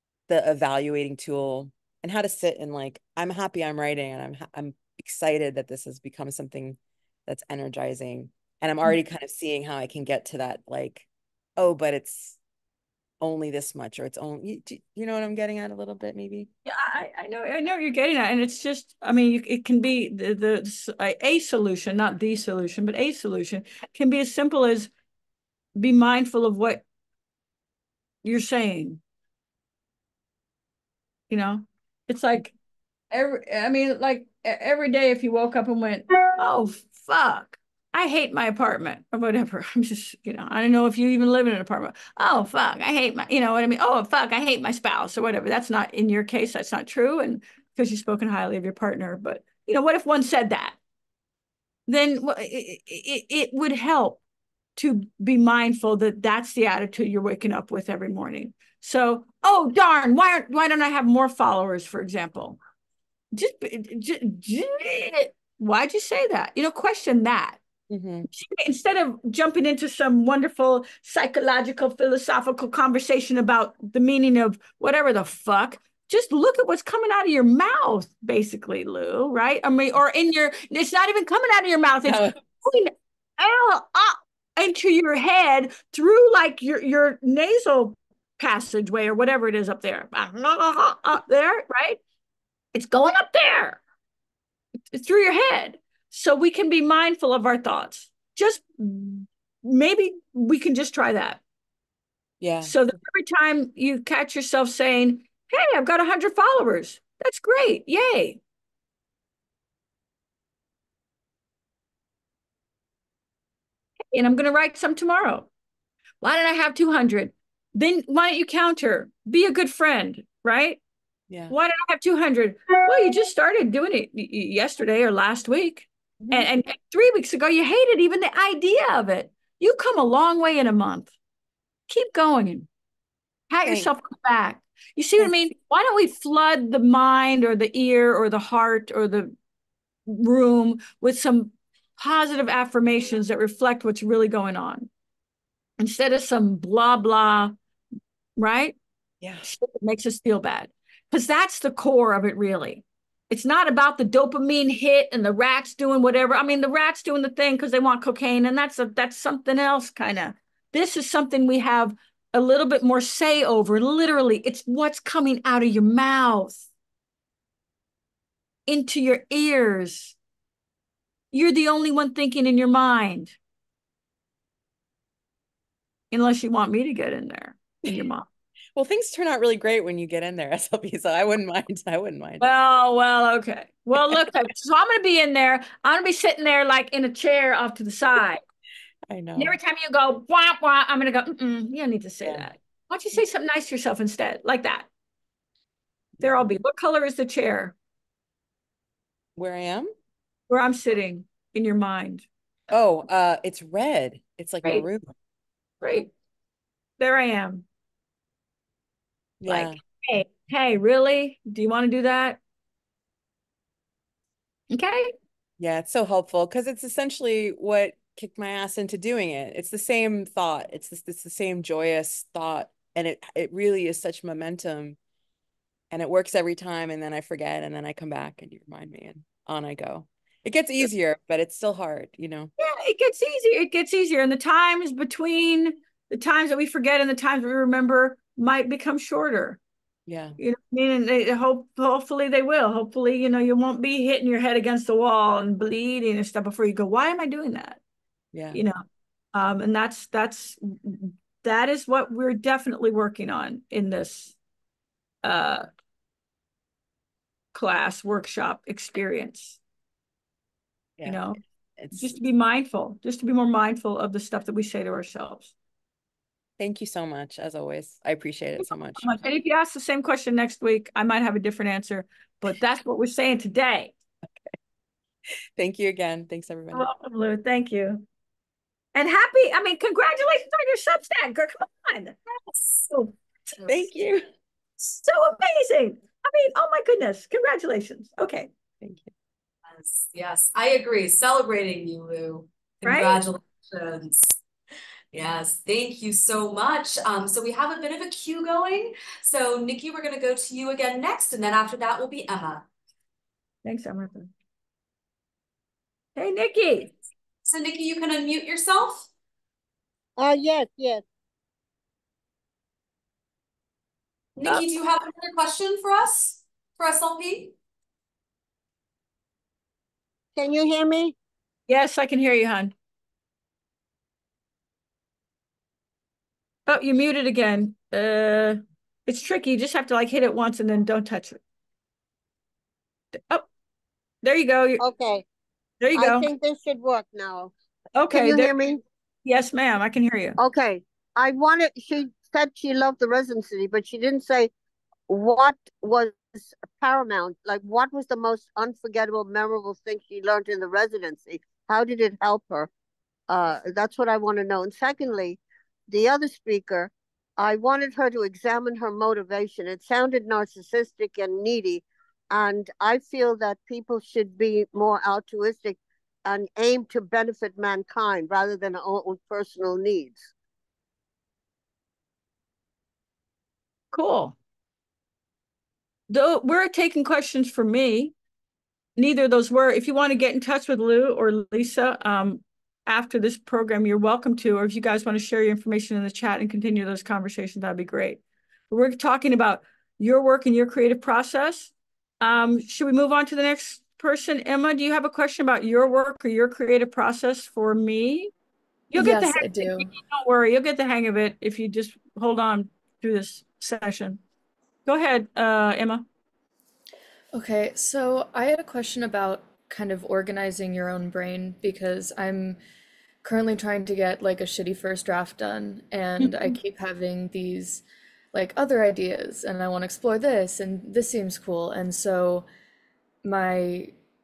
the evaluating tool and how to sit and like I'm happy I'm writing and I'm I'm excited that this has become something that's energizing. And I'm already mm-hmm. kind of seeing how I can get to that like oh but it's only this much or it's only you, you know what i'm getting at a little bit maybe? Yeah i, I know i know you're getting at. And it's just i mean you, it can be the, the a solution not the solution but a solution can be as simple as be mindful of what you're saying. You know it's like every i mean like every day if you woke up and went oh fuck I hate my apartment or whatever. I'm just, you know, I don't know if you even live in an apartment. Oh, fuck. I hate my, you know what I mean? Oh, fuck. I hate my spouse or whatever. That's not in your case. That's not true. And because you've spoken highly of your partner. But, you know, what if one said that? Then it, it, it would help to be mindful that that's the attitude you're waking up with every morning. So, oh, darn, why, aren't, why don't I have more followers, for example? Just, just, just why'd you say that? You know, question that Mm-hmm. Instead of jumping into some wonderful psychological, philosophical conversation about the meaning of whatever the fuck, just look at what's coming out of your mouth, basically, Lou, right? I mean, or in your, it's not even coming out of your mouth, it's going out, up into your head through like your, your nasal passageway or whatever it is up there, up there, right? It's going up there. It's through your head so we can be mindful of our thoughts. Just maybe we can just try that. Yeah. So that every time you catch yourself saying, Hey, I've got 100 followers, that's great. Yay. And I'm going to write some tomorrow. Why didn't I have 200? Then why don't you counter? Be a good friend, right? Yeah. Why don't I have 200? Well, you just started doing it yesterday or last week. Mm-hmm. And, and three weeks ago, you hated even the idea of it. You come a long way in a month. Keep going and pat Thanks. yourself on the back. You see what I mean? Why don't we flood the mind or the ear or the heart or the room with some positive affirmations that reflect what's really going on instead of some blah, blah, right? Yeah. It makes us feel bad because that's the core of it, really. It's not about the dopamine hit and the rats doing whatever. I mean, the rats doing the thing because they want cocaine, and that's a that's something else, kind of. This is something we have a little bit more say over. Literally, it's what's coming out of your mouth into your ears. You're the only one thinking in your mind. unless you want me to get in there in your mom. Well, things turn out really great when you get in there, SLP, so I wouldn't mind. I wouldn't mind. Well, well, okay. Well, look, so I'm gonna be in there. I'm gonna be sitting there like in a chair off to the side. I know. And every time you go, wah, wah, I'm gonna go, mm-mm, you don't need to say Yeah. that. Why don't you say something nice to yourself instead, like that? There I'll be. What color is the chair Where I am? where I'm sitting in your mind? Oh, uh, it's red. It's like Right. maroon. Great. There I am. Yeah. Like, hey, hey, really? Do you want to do that? Okay. Yeah, it's so helpful because it's essentially what kicked my ass into doing it. It's the same thought. It's this, it's the same joyous thought, and it it really is such momentum, and it works every time. And then I forget, and then I come back, and you remind me, and on I go. It gets easier, but it's still hard, you know. Yeah, it gets easier. It gets easier. And the times between the times that we forget and the times we remember might become shorter. Yeah, You know, what I mean, and they hope hopefully they will. Hopefully, you know, you won't be hitting your head against the wall and bleeding and stuff before you go, why am I doing that? yeah, You know, um, and that's that's that is what we're definitely working on in this uh class workshop experience. yeah. You know, It's just to be mindful, just to be more mindful of the stuff that we say to ourselves. Thank you so much, as always. I appreciate it so much. much. And if you ask the same question next week, I might have a different answer, but that's what we're saying today. Okay. Thank you again. Thanks, You're everybody. welcome, Lou. Thank you. And happy, I mean, congratulations on your Substack, girl. Come on. So, Thank you. so amazing. I mean, oh my goodness. Congratulations. Okay. Thank you. Yes, yes, I agree. Celebrating you, Lou. Right? Congratulations. Yes, thank you so much. Um, so we have a bit of a queue going. So Nikki, we're gonna go to you again next, and then after that will be Emma. Thanks, Emma. Hey, Nikki. So Nikki, you can unmute yourself. Uh, yes, yes. Nikki, do you have another question for us, for SLP? Can you hear me? Yes, I can hear you, hon. Oh, you muted again. Uh, it's tricky. You just have to like hit it once and then don't touch it. Oh, there you go. You- Okay, There you go. I think this should work now. Okay. Can you there, hear me? yes, ma'am, I can hear you. Okay, I wanted, she said she loved the residency, but she didn't say what was paramount, like what was the most unforgettable, memorable thing she learned in the residency? How did it help her? Uh, that's what I want to know. And secondly, the other speaker, I wanted her to examine her motivation. It sounded narcissistic and needy. And I feel that people should be more altruistic and aim to benefit mankind rather than our own personal needs. Cool. Though we're taking questions for me. Neither those were. If you want to get in touch with Lou or Lisa, um, after this program, you're welcome to, or if you guys want to share your information in the chat and continue those conversations, that'd be great. We're talking about your work and your creative process. Um, should we move on to the next person? Emma, do you have a question about your work or your creative process for me? You'll get the Yes, hang I of it. do. Don't worry, you'll get the hang of it if you just hold on through this session. Go ahead, uh, Emma. Okay, so I had a question about kind of organizing your own brain because I'm currently trying to get like a shitty first draft done and I mm-hmm. keep having these like other ideas and I want to explore this and this seems cool and so my